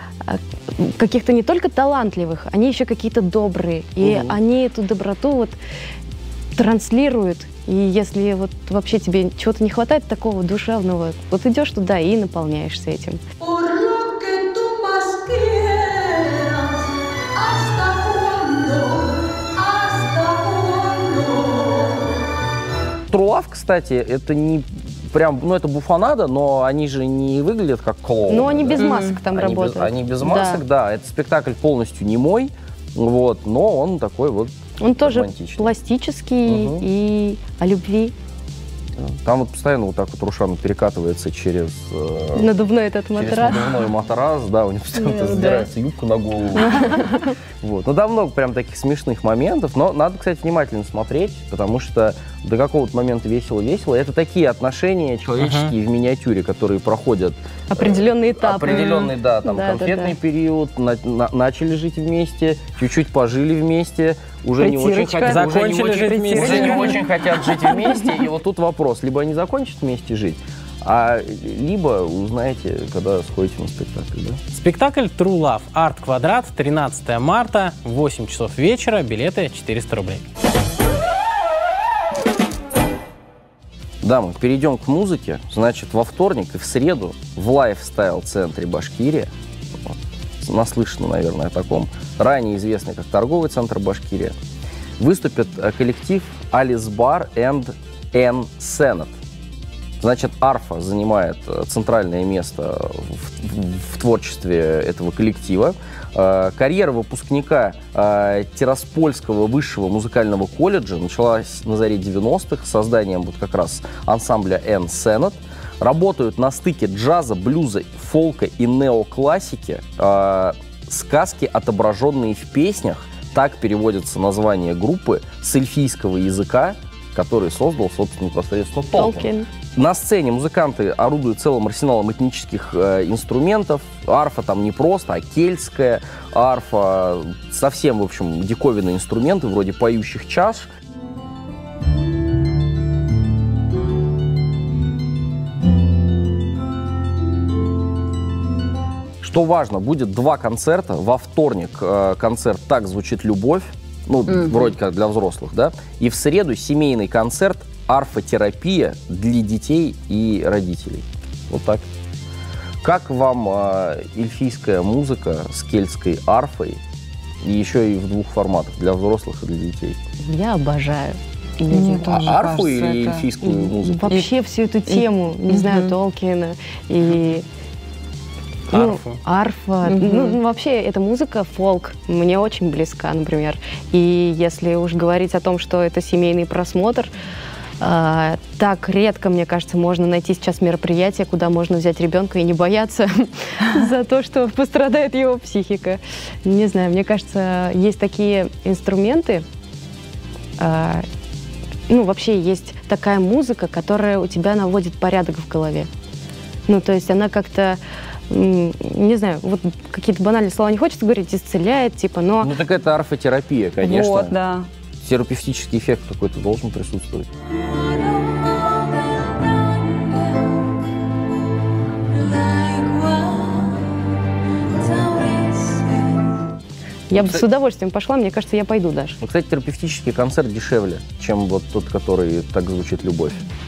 каких-то не только талантливых, они еще какие-то добрые, и Мгм. они эту доброту вот транслируют. И если вот вообще тебе чего-то не хватает такого душевного, вот идешь туда и наполняешься этим. ¿Hasta cuándo? ¿Hasta cuándo? Трулав, кстати, это не прям, ну это буфонада, но они же не выглядят как клоуны. Но они да? без масок там они без, работают. они без Да. масок, да. Это спектакль полностью не мой, вот, но он такой вот. Он тоже романтичный. пластический Мгм. и о любви. Там вот постоянно вот так вот Рушан перекатывается через, э, Надувной этот через матрас. надувной матрас, да, у него постоянно Да, да. задирается юбка на голову. Вот. Ну, да, много прям таких смешных моментов, но надо, кстати, внимательно смотреть, потому что до какого-то момента весело-весело. Это такие отношения человеческие в миниатюре, которые проходят Определенные этапы. Определенный, да, там Да, да, конфетный да. период, на- на- начали жить вместе, чуть-чуть пожили вместе, уже не очень хотят, уже не очень- уже не очень хотят жить вместе, и вот тут вопрос, либо они закончат вместе жить, а либо узнаете, когда сходите на спектакль, да? Спектакль True Love. Арт-квадрат. 13 марта, 8 часов вечера. Билеты 400 рублей. Да, мы перейдем к музыке. Значит, во вторник и в среду в лайфстайл-центре Башкирия, наслышано, наверное, о таком, ранее известный как торговый центр Башкирия, выступит э, коллектив Alice Bar and N Senate. Значит, арфа занимает э, центральное место в, в- творчестве этого коллектива. Э, Карьера выпускника э, Тираспольского высшего музыкального колледжа началась на заре 90-х с созданием вот как раз ансамбля N Senate. Работают на стыке джаза, блюза, фолка и неоклассики. Сказки, отображенные в песнях, так переводится название группы с эльфийского языка, который создал, собственно, непосредственно Толкин. Толкин. На сцене музыканты орудуют целым арсеналом этнических э, инструментов. Арфа там не просто, а кельтская арфа. Совсем, в общем, диковинные инструменты, вроде поющих чаш. Что важно, будет два концерта. Во вторник э, концерт «Так звучит любовь», ну, вроде как для взрослых, да, и в среду семейный концерт «Арфотерапия» для детей и родителей. Вот так. Как вам э, эльфийская музыка с кельтской арфой и еще и в двух форматах, для взрослых и для детей? Я обожаю. Мне А тоже арфу кажется, или это- эльфийскую музыку? Вообще всю эту тему, не знаю, Толкина и ну, Арфу. арфа. Мгм. Ну, вообще, эта музыка, фолк, мне очень близка, например. И если уж говорить о том, что это семейный просмотр, а, так редко, мне кажется, можно найти сейчас мероприятие, куда можно взять ребенка и не бояться за то, что пострадает его психика. Не знаю, мне кажется, есть такие инструменты, а, ну, вообще есть такая музыка, которая у тебя наводит порядок в голове. Ну, то есть она как-то, не знаю, вот какие-то банальные слова не хочется говорить, исцеляет, типа, но... Ну так это арфотерапия, конечно. Вот, да. Терапевтический эффект какой-то должен присутствовать. Я бы с удовольствием пошла, мне кажется, я пойду даже. Ну, кстати, терапевтический концерт дешевле, чем вот тот, который так звучит любовь.